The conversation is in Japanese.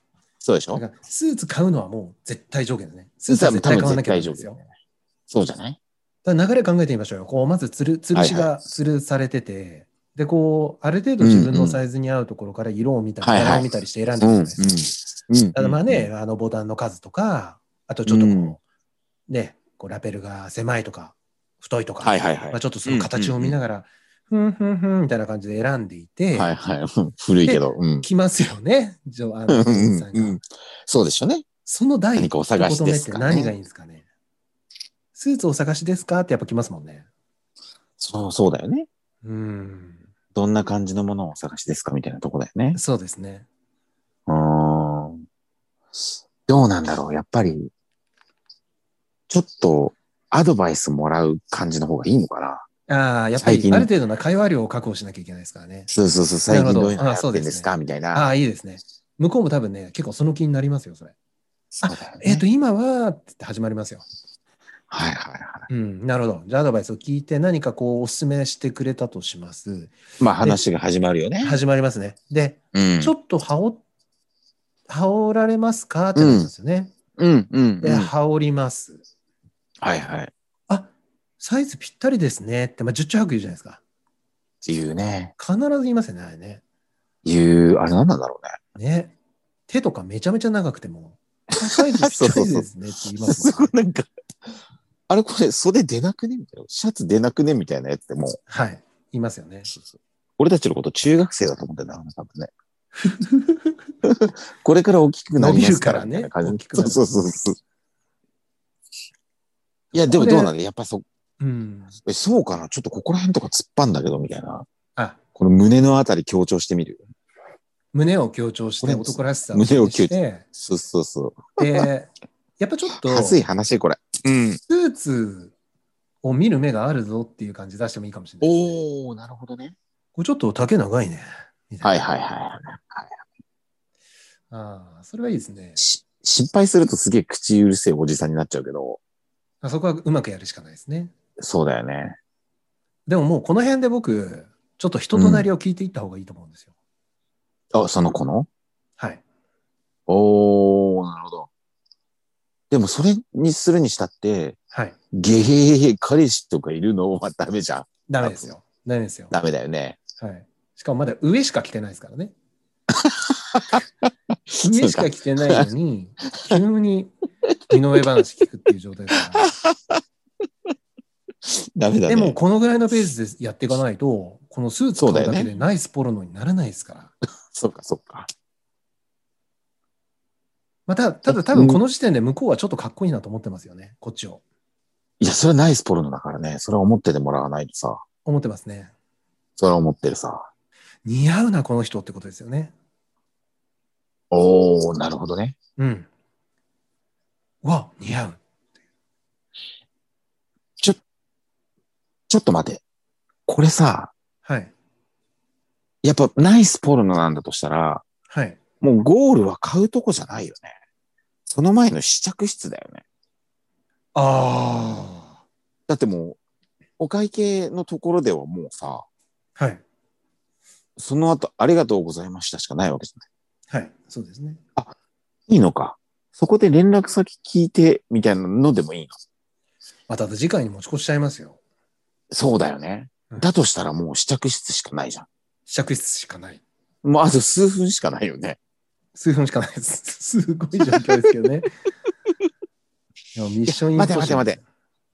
そうでしょだからスーツ買うのはもう絶対条件ですね。スーツは絶対買わなきゃいけないんですよ。そうじゃないだから流れ考えてみましょうよ。こうまずつる吊るしはいがはい吊るされてて、でこうある程度自分のサイズに合うところから色を見たり、はいはい柄を見たりして選んでるじゃないですか。うん。ただまあね、あのボタンの数とか、あとちょっとこう、うんね、こうラベルが狭いとか太いとか、はいはいはいまあ、ちょっとその形を見ながら、ふんふんふんみたいな感じで選んでいて、はいはい。うん古いけど。うん。来ますよね、ジョアンうんナうさんんうがん。そうでしょうね。その第何一かお歩探しですってかね。何がいいんですかね。スーツお探しですかってやっぱ来ますもんね。そう、そうだよね。うん。どんな感じのものをお探しですかみたいなとこだよね。そうですね。うーん。どうなんだろう。やっぱり、ちょっとアドバイスもらう感じの方がいいのかな。ああ、やっぱり最近ある程度な会話量を確保しなきゃいけないですからね。そうそうそう、最近どういうの流あそ行うっですてんねですかみたいあな。あ、いいですね。向こうも多分ね、結構その気になりますよ、それ。そうだよねえっ、と、今はって言って始まりますよ。はいはいはい。うん、なるほど。じゃあアドバイスを聞いて何かこうお勧めしてくれたとします。まあ話が始まるよね。始まりますね。で、うんちょっと羽織、羽織られますかってなるんですよね。うんうんうで、ん。羽織ります。はいはい。っあ、サイズぴったりですねって、まあ、十中八九言うじゃないですか。ていうね。必ず言いますよね、あれね。いう、あれなんなんだろうね。ね。手とかめちゃめちゃ長くても、あサイズぴったりですねって言いますすもごんいね。 なんか、あれこれ袖出なくねみたいな。シャツ出なくねみたいなやつでもう、はい。言いますよね。俺たちのこと中学生だと思ってんだろうね、多分ね。 これから大きくなりますから伸びるからねみ大きくなるたいな感じそうそうそうそう。いや、でもこれどうなんだやっぱそ、うん。えそうかなちょっとここら辺とか突っ張んだけど、みたいな。あ、この胸のあたり強調してみる。胸を強調しこてれ男らしさ胸を強調し強調て、そうそうそう。で、やっぱちょっと、はずいス話、これ。うん。ーツを見る目があるぞっていう感じ出してもいいかもしれないですね、おー、なるほどね。これちょっと丈長いね。みたはいいな。はいはああ、それはいいですねい。。し失敗するとすげえ口うるせえおじさんになっちゃうけど、あそこはうまくやるしかないですね。そうだよね。でももうこの辺で僕、ちょっと人となりを聞いていった方がいいと思うんですよ。あ、その子のはい。おー、なるほど。でもそれにするにしたって、はい。ゲヘヘヘ、彼氏とかいるのはダメじゃん。ダメですよ。ダメですよ。ダメだよね。はい。しかもまだ上しか着てないですからね。 上しか着てないのに、急に身の上話聞くっていう状態ですから。ダメだね。でもこのぐらいのペースでやっていかないと、このスーツ買うだそうだけよでねナイスポロノにならないですから。そっかそっか。まあたただ多分この時点で向こうはちょっとかっこいいなと思ってますよね。こっちを。いや、それはナイスポルノだからね。それは思っててもらわないとさ。思ってますね。それは思ってるさ。似合うな、この人ってことですよね。おー、なるほどね。うん。うわ、似合う。ちょっと待って。これさ、はい。やっぱナイスポルノなんだとしたら、はい。もうゴールは買うとこじゃないよね。その前の試着室だよね。あだってもう、お会計のところではもうあ。さ、はい。その後、ありがとうございましたしかないわけじゃない。はい。そうですね。いいのか。そこで連絡先聞いて、みたいなのでもいいの。また、次回に持ち越しちゃいますよ。そうだよね。だとしたらもう試着室しかないじゃ試着室しかない。ん。もうあと数分しかないよね。数分しかないです。す ごい状況ですけどね。 でもミッションインポッシブル待て待て待